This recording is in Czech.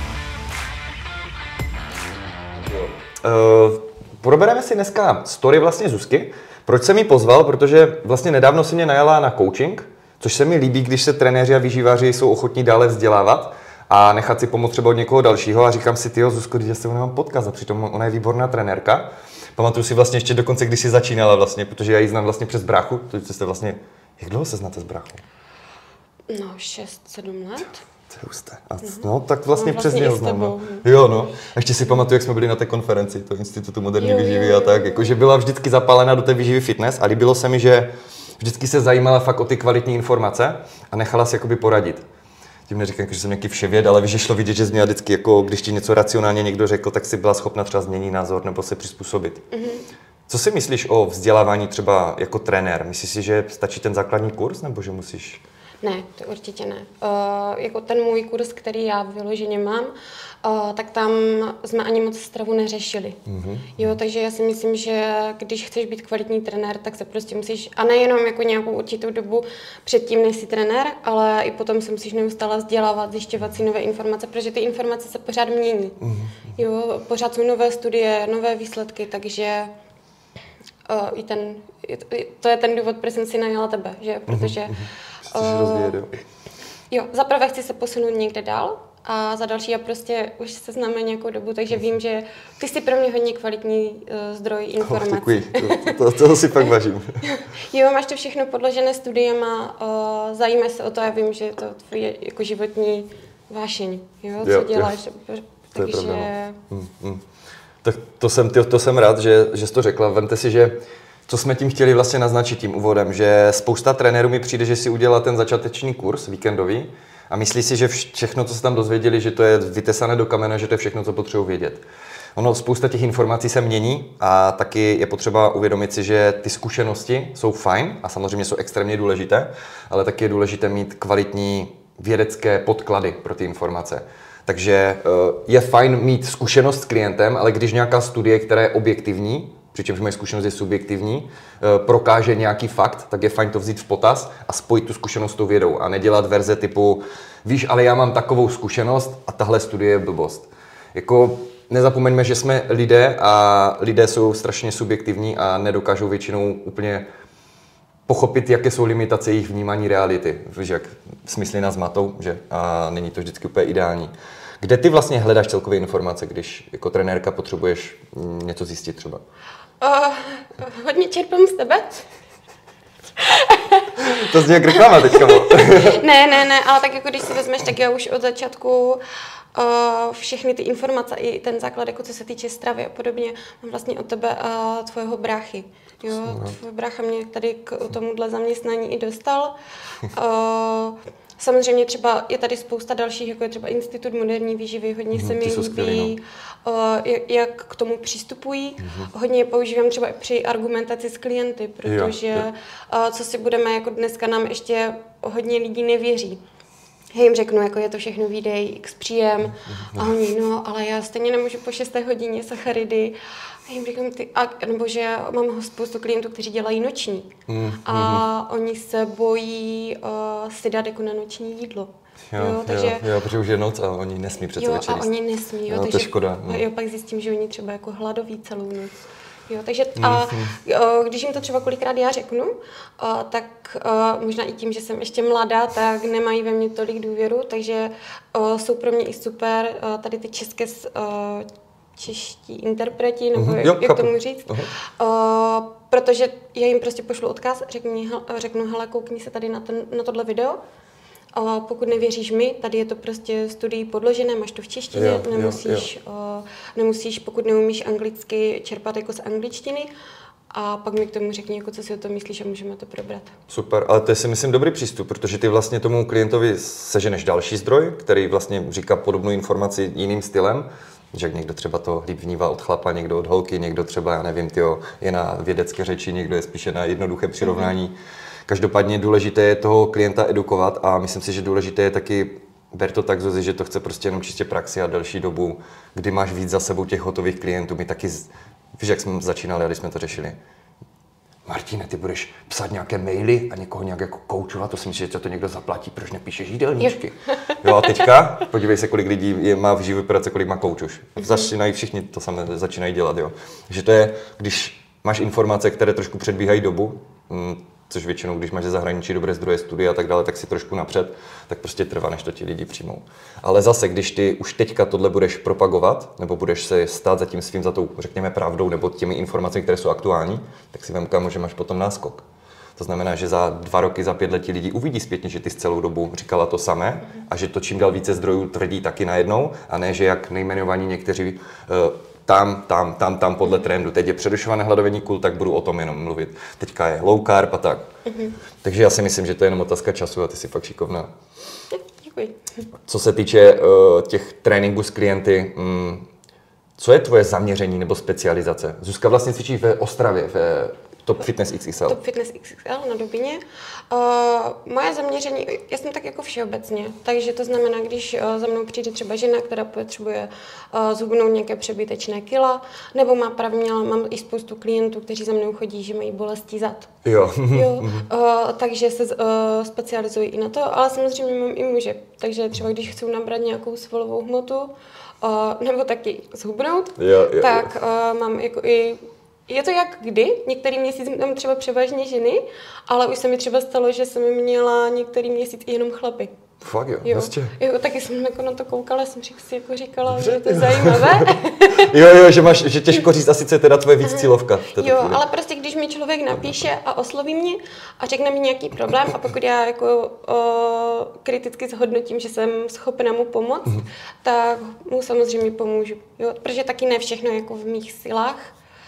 Uh, probereme si dneska story vlastně Zuzky. Proč jsem ji pozval? Protože vlastně nedávno si mě najala na coaching, což se mi líbí, když se trenéři a výživáři jsou ochotní dále vzdělávat a nechat si pomoct třeba od někoho dalšího a říkám si, tyjo, Zuzko, když já se mám podcast a přitom ona je výborná trenérka. Pamatuju si vlastně ještě dokonce, když si začínala vlastně, protože já ji znám vlastně přes bráchu, to jste vlastně, jak dlouho se znáte s bráchou? No, 6-7 let. To je husté. A, no, tak vlastně, No, přes vlastně něho i s znám. No. tebou. Jo, no. A ještě si pamatuju, jak jsme byli na té konferenci, to Institutu moderní Jo, výživy a tak, jakože byla vždycky zapálená do té výživy fitness a líbilo se mi, že vždycky se zajímala fakt o ty kvalitní informace a nechala si jakoby poradit. Tím neříkám, že jsem nějaký vševěd, ale víš, že šlo vidět, že jsi měla vždycky, jako, když ti něco racionálně někdo řekl, tak si byla schopna třeba změnit názor nebo se přizpůsobit. Mhm. Co si myslíš o vzdělávání třeba jako trenér? Myslíš si, že stačí ten základní kurz, nebo že musíš? Ne, to určitě ne. Uh, jako ten můj kurz, který já vyloženě mám, uh, tak tam jsme ani moc stravu neřešili. Mm-hmm. Jo, takže já si myslím, že když chceš být kvalitní trenér, tak se prostě musíš, a nejenom jako nějakou určitou dobu předtím, než jsi trenér, ale i potom se musíš neustále vzdělávat, zjišťovat si nové informace, protože ty informace se pořád mění. Mm-hmm. Jo, pořád jsou nové studie, nové výsledky, takže uh, i ten, to- je ten důvod, proč jsem si najala tebe, že? Protože Chceš rozvíjet, jo? Jo, za prvé chci se posunout někde dál a za další já prostě už se známe nějakou dobu, takže vím, že ty jsi pro mě hodně kvalitní uh, zdroj Oh, informací. děkuji, to, to, toho si pak vážím. Jo, máš to všechno podložené studiema, uh, zajímáš se o to a vím, že je to tvoje jako životní vášeň, jo, co Jo, jo. děláš. To je pravda. Hmm, hmm. Tak to jsem, to, to jsem rád, že, že jsi to řekla. Vemte si, že co jsme tím chtěli vlastně naznačit tím úvodem, že spousta trenérů mi přijde, že si udělá ten začáteční kurz víkendový a myslí si, že vš- všechno, co se tam dozvěděli, že to je vytesané do kamene, že to je všechno, co potřebují vědět. Ono, spousta těch informací se mění a taky je potřeba uvědomit si, že ty zkušenosti jsou fajn a samozřejmě jsou extrémně důležité, ale taky je důležité mít kvalitní vědecké podklady pro ty informace. Takže eh, je fajn mít zkušenost s klientem, ale když nějaká studie, která je objektivní, přičemž moje zkušenost je subjektivní, eh, prokáže nějaký fakt, tak je fajn to vzít v potaz a spojit tu zkušenost s tou vědou a nedělat verze typu, víš, ale já mám takovou zkušenost a tahle studie je blbost. Jako nezapomeňme, že jsme lidé a lidé jsou strašně subjektivní a nedokážou většinou úplně pochopit, jaké jsou limitace jejich vnímání reality. Víš, jak smysly nás matou, že? A není to vždycky úplně ideální. Kde ty vlastně hledáš celkové informace, když jako trenérka potřebuješ mm, něco zjistit třeba? Uh, hodně čerpám z tebe. To zní jak reklama teďka. ne, ne, ne, ale tak jako když si vezmeš, tak já už od začátku uh, všechny ty informace i ten základ, jako co se týče stravy a podobně, mám vlastně od tebe a tvojeho bráchy. Jo, tvůj brácha mě tady k tomuhle zaměstnání i dostal. Uh, Samozřejmě třeba je tady spousta dalších, jako je třeba Institut moderní výživy, hodně se mi líbí, uh, jak, jak k tomu přistupují. Hodně je používám třeba i při argumentaci s klienty, protože jo. uh, co si budeme, jako dneska nám ještě hodně lidí nevěří. Já jim řeknu, jako je to všechno výdej, x příjem a oni, no, ale já stejně nemůžu po 6. hodině sacharidy. A jim říkám, ty, a, nebo že mám spoustu klientů, kteří dělají noční a oni se bojí uh, si dát jako na noční jídlo. Jo, takže, jo, jo, protože už je noc a oni nesmí přece jo, večer a oni nesmí, jo, No, to je takže škoda, no. jo, pak zjistím, že oni třeba jako hladoví celou noc. Jo, takže a, jo, když jim to třeba kolikrát já řeknu, a, tak a, možná i tím, že jsem ještě mladá, tak nemají ve mně tolik důvěru, takže a, jsou pro mě i super a, tady ty české a, čeští interpreti, nebo Mhm, jak, jo, jak tomu říct. Aha. A, protože já jim prostě pošlu odkaz, řeknu, řeknu hele, koukni se tady na, ten, na tohle video, a pokud nevěříš mi, tady je to prostě studií podložené, máš to v češtině, Jo, jo, nemusíš, uh, nemusíš, pokud neumíš anglicky, čerpat jako z angličtiny a pak mi k tomu řekni, jako co si o tom myslíš a můžeme to probrat. Super, ale to je si myslím dobrý přístup, protože ty vlastně tomu klientovi seženeš další zdroj, který vlastně říká podobnou informaci jiným stylem, že někdo třeba to líp vnívá od chlapa, někdo od holky, někdo třeba, já nevím, tyjo, je na vědecké řeči, někdo je spíše na jednoduché přirovnání. Každopádně důležité je toho klienta edukovat a myslím si, že důležité je taky ber to tak, Zuzi, že to chce prostě jenom čistě praxi a delší dobu, kdy máš víc za sebou těch hotových klientů. My taky, víš, jak jsme začínali, když jsme to řešili. Martine, ty budeš psát nějaké maily a někoho nějak jako koučovat, to si myslíš, že to někdo zaplatí, proč nepíšeš jídelníčky? Jo a teďka, podívej se, kolik lidí je, má v živé práci, kolik má kouč už. Mhm. Začínají všichni to samé, začínají dělat, jo. Že to je, když máš informace, které trošku předbíhají dobu, mm, což většinou, když máš ze zahraničí dobré zdroje studia a tak dále, tak si trošku napřed, tak prostě trvá, než to ti lidi přijmou. Ale zase, když ty už teďka tohle budeš propagovat, nebo budeš se stát za tím svým, za tou, řekněme, pravdou, nebo těmi informacemi, které jsou aktuální, tak si vem že máš potom náskok. To znamená, že za dva roky, za pět let ti lidi uvidí zpětně, že ty z celou dobu říkala to samé a že to čím dál více zdrojů tvrdí taky najednou a ne, že jak nejmenovaní někteří uh, tam, tam, tam, tam podle trendu. Teď je přerušované hladovění kul, tak budu o tom jenom mluvit. Teďka je low carb a tak. Mm-hmm. Takže já si myslím, že to je jenom otázka času a ty jsi fakt šikovná. Děkuji. Co se týče uh, těch tréninků s klienty, um, co je tvoje zaměření nebo specializace? Zuzka vlastně cvičí ve Ostravě, ve Top Fitness XXL. Top Fitness XXL na Dubině. Uh, moje zaměření, já jsem tak jako všeobecně, takže to znamená, když uh, za mnou přijde třeba žena, která potřebuje uh, zhubnout nějaké přebytečné kila, nebo má pravně, ale mám i spoustu klientů, kteří za mnou chodí, že mají bolesti zad. Jo. jo uh, takže se uh, specializují i na to, ale samozřejmě mám i muže, takže třeba když chci nabrat nějakou svalovou hmotu, uh, nebo taky zhubnout, jo, jo, tak uh, mám jako i je to jak kdy, některý měsíc mám třeba převážně ženy, ale už se mi třeba stalo, že jsem měla některý měsíc i jenom chlapy. Fakt jo, jo. Vlastně. Jo, taky jsem jako na to koukala, jsem si jako říkala, Dobře, že to je zajímavé. jo, jo, že, máš, že těžko říct asi, co je teda tvoje víc cílovka. Jo, chvíli. ale prostě když mi člověk napíše a osloví mě a řekne mi nějaký problém a pokud já jako o, kriticky zhodnotím, že jsem schopna mu pomoct, mm-hmm. tak mu samozřejmě pomůžu. Jo, protože taky ne všechno jako v mých silách